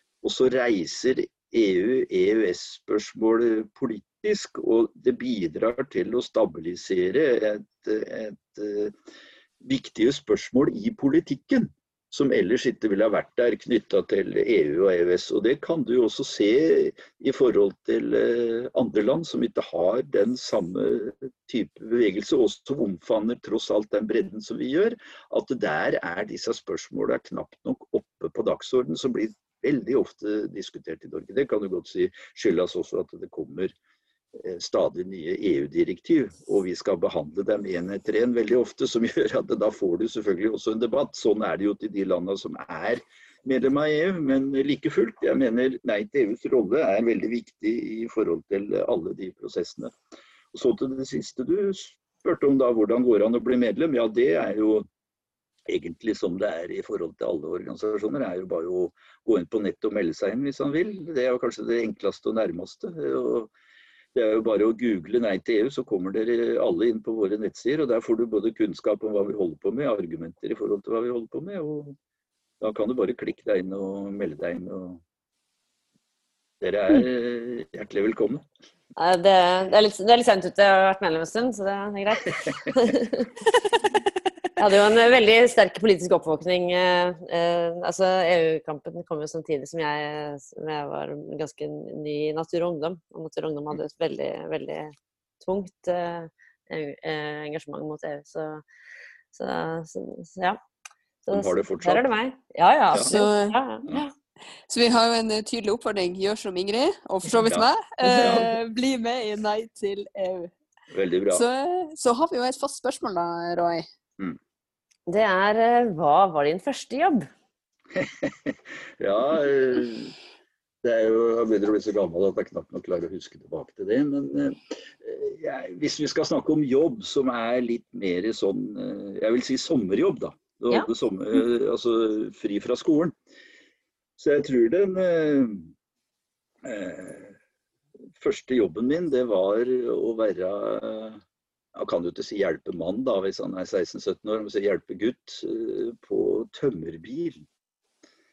også reiser EU, EØS-spørsmålet politisk. Og det bidrar til å stabilisere et, et, et eh, viktige spørsmål i politikken som ellers ikke ville ha vært der knytta til EU og EØS. Og Det kan du også se i forhold til eh, andre land som ikke har den samme type bevegelse, og som omfavner tross alt den bredden som vi gjør. At der er disse spørsmålene knapt nok oppe på dagsordenen, som blir veldig ofte diskutert i Norge. Det kan du godt si skyldes også at det kommer stadig nye EU-direktiv, og vi skal behandle dem én etter én veldig ofte, som gjør at da får du selvfølgelig også en debatt. Sånn er det jo til de landene som er medlem av EU, men like fullt. Jeg mener Nei til EUs rolle er veldig viktig i forhold til alle de prosessene. Og Så til det siste du spurte om, da, hvordan går det an å bli medlem? Ja, det er jo egentlig som det er i forhold til alle organisasjoner, er jo bare å gå inn på nett og melde seg inn hvis han vil. Det er jo kanskje det enkleste og nærmeste. Og det er jo bare å google Nei til EU, så kommer dere alle inn på våre nettsider. og Der får du både kunnskap om hva vi holder på med, argumenter i forhold til hva vi holder på med. og Da kan du bare klikke deg inn og melde deg inn. og Dere er hjertelig velkomne. Det, det, er litt, det er litt sent ute. Jeg har vært medlem en stund, så det er greit. Hadde jo en veldig sterk politisk oppvåkning. Eh, eh, altså EU-kampen kom jo samtidig som jeg, som jeg, var ganske ny i Natur og Ungdom. Og Natur og Ungdom hadde et veldig, veldig tungt eh, engasjement mot EU. Så, så, så, så ja. Så, har det fortsatt? Der er det meg. Ja, ja. absolutt. Ja, ja. Så vi har jo en tydelig oppfordring. Gjør som Ingrid, og for så vidt meg. Eh, bli med i Nei til EU. Veldig bra. Så, så har vi jo et fast spørsmål da, Roy. Mm det er eh, Hva var din første jobb? ja, eh, det er jo, jeg begynner å bli så gammel at jeg knapt nok klarer å huske tilbake til det. Men eh, jeg, hvis vi skal snakke om jobb som er litt mer sånn Jeg vil si sommerjobb, da. Ja. Sommer, altså fri fra skolen. Så jeg tror den eh, første jobben min, det var å være han kan jo ikke si hjelpe mann da, hvis han er 16-17 år, men si hjelpe gutt eh, på tømmerbil.